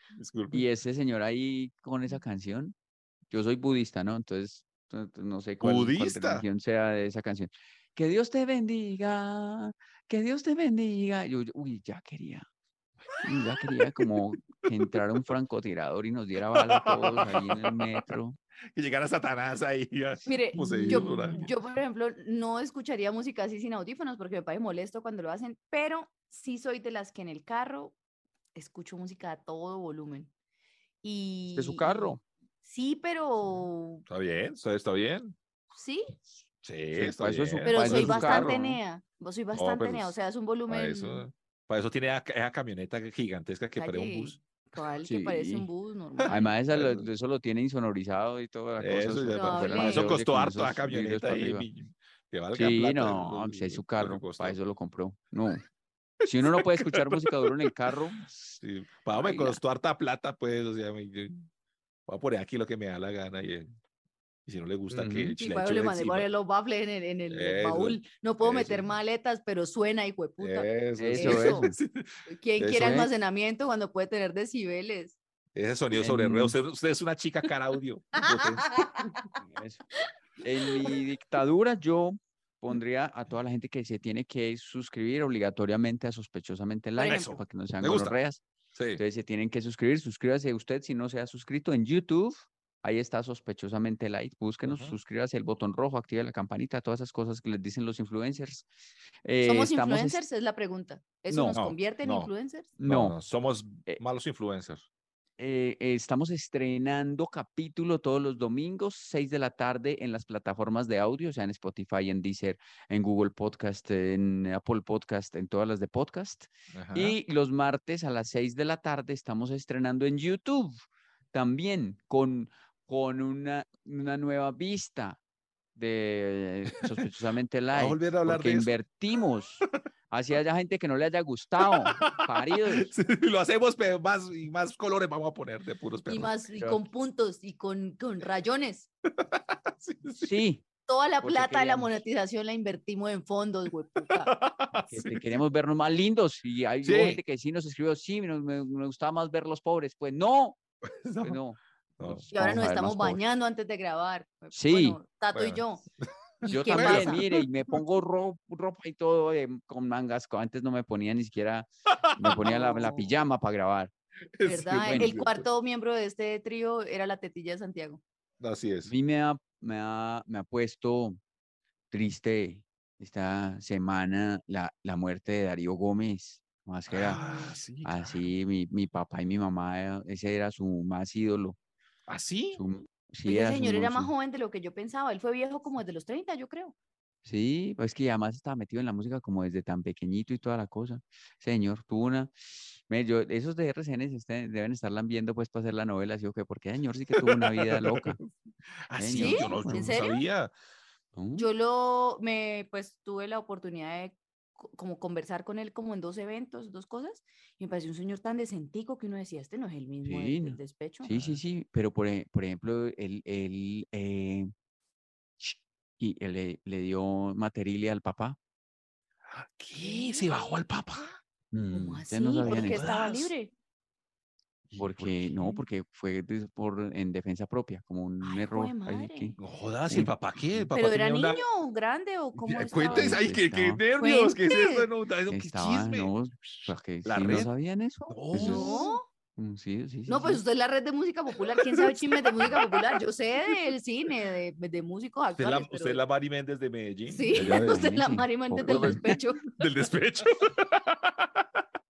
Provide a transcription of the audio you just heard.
disculpe. y ese señor ahí con esa canción. Yo soy budista, ¿no? Entonces, no- no sé cuál, cuál Budista. religión sea de esa canción. Que Dios te bendiga, que Dios te bendiga. Yo, yo, uy, ya quería. uy, Ya quería como que entrara un francotirador y nos diera bala a todos ahí en el metro. Que llegara Satanás ahí. ah, Mire, poseído yo, por algo. yo, por ejemplo, no escucharía música así sin audífonos porque me parece molesto cuando lo hacen, pero sí soy de las que en el carro escucho música a todo volumen. Y, De su carro. Sí, pero Está bien, está, está bien. sí, Sí, pa' está eso bien. es un- pero para eso soy es un bastante este carro, ¿no? nea, soy bastante pero nea, o es- sea, es un Para volumen eso, para eso tiene esa ca- esa camioneta gigantesca que parece un bus. cabal, que parece Sí. un bus normal. Además, esa lo- Eso. eso lo tiene insonorizado y toda la cosa. Eso, ya No, para- le- para- se eso oye costó harto a la camioneta. ahí, mi- que valga Sí, plata, no, lo- pues lo- es su lo que carro, costó. para eso lo compró. No. Si uno no puede escuchar música duro en el carro, Sí, pa, me Baila. costó harta plata, pues, o sea, me- yo- voy a poner aquí lo que me da la gana y, eh, y si no le gusta que Ujú. le Y eche Pablo le mandé encima. guardar los baffles en el, en el Eso, baúl. No puedo meter eso. maletas, pero suena, hijo de puta. Eso, Eso, eso. ¿Quién eso quiere es. almacenamiento cuando puede tener decibeles? Ese sonido sobre ruedas. En- Usted, usted es una chica cara audio. eso. en mi dictadura yo pondría a toda la gente que se tiene que suscribir obligatoriamente a sospechosamente live ejemplo. para que no sean Me gusta. gonorreas. Sí. Entonces se tienen que suscribir, suscríbase usted si no se ha suscrito en YouTube. Ahí está sospechosamente light. Búsquenos, Ajá. suscríbase el botón rojo, active la campanita, todas esas cosas que les dicen los influencers. Eh, ¿Somos estamos es- influencers? Es la pregunta. ¿Eso No, nos no, convierte en no. influencers? No, No, no, somos Eh, malos influencers. eh, eh, estamos estrenando capítulo todos los domingos, 6 de la tarde, en las plataformas de audio, o sea, en Spotify, en Deezer, en Google Podcast, en Apple Podcast, en todas las de podcast. Ajá. Y los martes a las 6 de la tarde estamos estrenando en YouTube también con, con una, una nueva vista de eh, sospechosamente Va a live. volver a hablar porque de eso. invertimos hacia haya gente que no le haya gustado, paridos. Sí, lo hacemos, pero más y más colores vamos a poner de Pues, puros perros. Y más, y Pero- con puntos, y con, Eh, con rayones. Sí, sí, Sí, Toda la Porque plata de la queríamos. monetización la invertimos en fondos, güey, puta. que sí. te- queremos vernos más lindos. Y hay hubo Sí. gente que sí nos escribió, sí, me, me- me gustaba más ver los pobres. Pues no, No, pues no. no. nos Y ahora nos vamos a ver más estamos pobres. bañando antes de grabar. Sí. Bueno, Tato y Bueno. yo. ¿Y Yo qué también, pasa? mire, y me pongo ro- ropa y todo eh, con mangas. co- Antes no me ponía ni siquiera, me ponía la, la No. pijama para grabar. Sí, ¿Verdad? bueno. pues. El cuarto miembro de este trío era la tetilla de Santiago. Así es. A mí me ha, me ha, me ha puesto triste esta semana la, la muerte de Darío Gómez. Más que era Ah, sí. así, mi, mi papá y mi mamá, eh, ese era su más ídolo. ¿Así? su- sí, Ese era su- pues, señor era su- más joven de lo que yo pensaba. Él fue viejo como desde los 30, yo creo. Sí, pues que además estaba metido en la música como desde tan pequeñito y toda la cosa. Señor, tuvo una. Ve, yo- esos de RCN se estén- este, deben estarla viendo pues para hacer la novela, ¿sí o qué? Porque señor sí que tuvo una vida loca. ¿Así? ¿Ah, Yo Señor, no, yo ¿en no serio? sabía. ¿no? Yo lo, me, pues tuve la oportunidad de co- como conversar con él como en dos eventos, dos cosas, y me pareció un señor tan decentico que uno decía, este no es el mismo del- Sí, del no. despecho. Sí, sí, sí, pero por, ej- por ejemplo, él, él, eh, ch- y él le, le dio material al papá. ¿Qué? ¿Se bajó al papá? Mm, ¿Cómo así? ustedes no sabían ¿Por qué eso. estaba eso. libre? ¿Y por Porque no, qué? porque fue des- por, en defensa propia, como un Ay, error. jue ahí que- madre. No jodas, ¿y el Sí. papá qué? El papá ¿Pero era tenía una- niño o grande o cómo Eh, estaba? Cuentes, ahí? ay, qué, qué Estaba- nervios, qué es eso, Cuente. no, ay, no, qué Estaba, chisme. no, pues, que La sí, red. no sabían eso. Eso es- No, Mm, Sí, sí, sí. no, pues sí. usted es la red de música popular. ¿Quién sabe chismes de música popular? Yo sé del cine, de, de músicos Usted es la, actuales. usted es pero- la Mari Méndez de Medellín. Sí, de allá de- usted es la Medellín. Mari Méndez del Poco- despecho, del despecho.